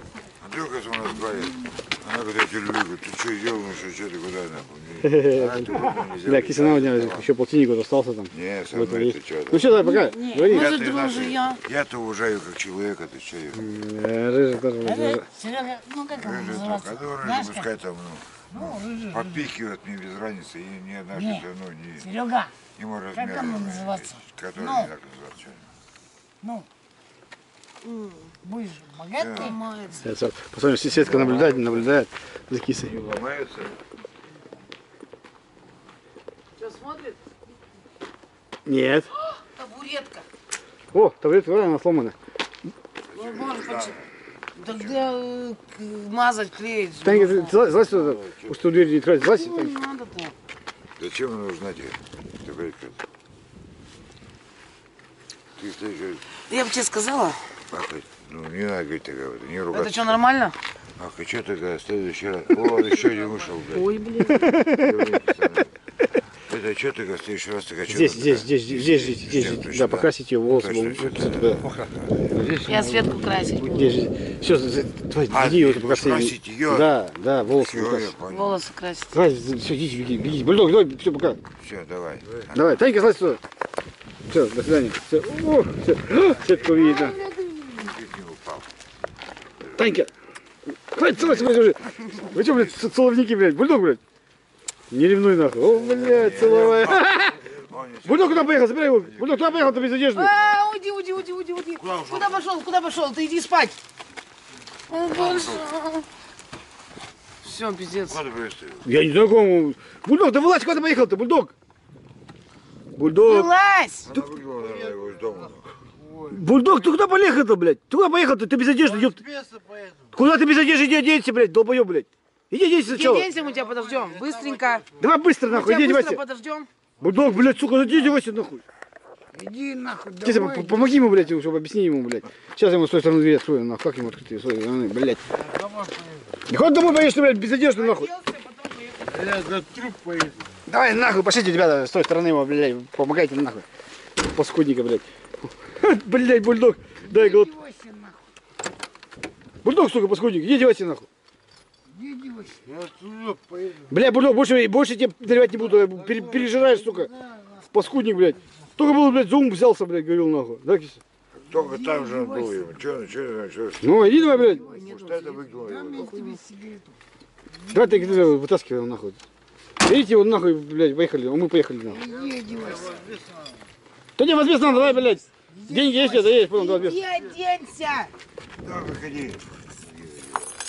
Андрюха у нас говорит. Она говорит, я тебя люблю. Ты что делаешь, что ты куда нахуй? А, нельзя. Бля, кисана у меня еще полтинник вот остался там. Не, со мной ты что Ну все, давай, пока. Говори. Мы Я же ты друзья. Я-то уважаю как человека, ты что? Э, Рыжий тоже. Это, Серега, ну как он Рыжий называется? а ну рыжий как? пускай там, ну, Ну, подпихивает мне без разницы, и ни одна Не. что ну, не, Серега, ему Как размер. оно называется? Который Ну. не так называется. ну, будешь богатый, сейчас. Посмотрим, сетка наблюдает, не наблюдает за кисой. Не ломается. Что, смотрит? Нет. Табуретка. О, давай, она сломана. Ну, может, почему? Тогда э, к- мазать, клеить. Танька, ты залазь, туда. Пусть ту дверь не открывать. Залазь. Ну, не надо-то. Зачем она нужна тебе? Ты слышишь, Я бы тебе сказала. пахать. Ну, не надо говорить такая вот, не Это ругаться. что, нормально? Ах, и что такая, в следующий раз. О, еще один вышел, блядь. Ой, блин. Это Это что ты стоишь раз такая Здесь, здесь, здесь, здесь, здесь, здесь, да, да. покрасить ее волосы. Здесь Я Светку красить буду. Здесь. Все, давай, А, иди вот покраси. красить её? Да, да, волосы Все, понял. Волосы красить. Давай, все, идите, беги, беги. Бульдог, давай, все, пока. Все, давай. Давай, Танька, слазь сюда. Все, до свидания. Все, О, все. Сетку видно. Танька, хватит, слазь, слазь уже. Вы что, блядь, целовники, блядь, бульдог, блядь? Не ревнуй нахуй. О, блядь, целовая. Бульдог куда поехал? Забирай его. Бульдог куда поехал? Ты без одежды. А, уйди, уйди, уйди, уйди, уйди. Куда ушел? Куда пошел? Куда пошел? Ты иди спать. О, боже. Все, пиздец. Куда ты выставил? Я не знаю, кому. Бульдог, да вылазь, куда ты поехал-то, бульдог? Бульдог. Вылазь! Бульдог, ты куда поехал-то, блядь? Ты куда поехал-то? Ты без одежды, поеду. Куда ты без одежды? Иди оденься, блядь, долбоёб, блядь. Иди оденься Иди сначала. оденься, мы тебя подождем. Быстренько. Давай быстро, Мы нахуй, тебя иди быстро одевайся. подождем. Бульдог, блядь, сука, иди одевайся, нахуй. Иди нахуй, домой. по- помоги ему, блядь, чтобы объясни ему, блядь. Сейчас я ему с той стороны дверь открою, нахуй. Как ему открыть той стороны, блядь. Да хоть домой поедешь, блядь, без одежды, нахуй. Я за труп поеду. Давай, нахуй, пошлите, ребята, с той стороны его, блядь, помогайте, нахуй. Паскудника, блядь. Блядь, бульдог, дай год. Бульдог, сука, паскудник, иди одевайся, нахуй. Иди. Я поеду. Бля, бульдог, больше, больше тебе наливать не буду, пере- пережираешь, сука. Паскудник, блядь. Только был, блядь, зум взялся, блядь, говорил, нахуй. Да, Кися? Только там же он был его. Че, че, че, Ну, иди давай, блядь. что это его? я сигарету. Давай ты вытаскивай его нахуй. Берите его нахуй, блядь, поехали. А мы поехали нахуй. Иди. Да не возьми надо, давай, блядь. Деньги есть, да есть, понял, давай. Иди оденься. Да, выходи.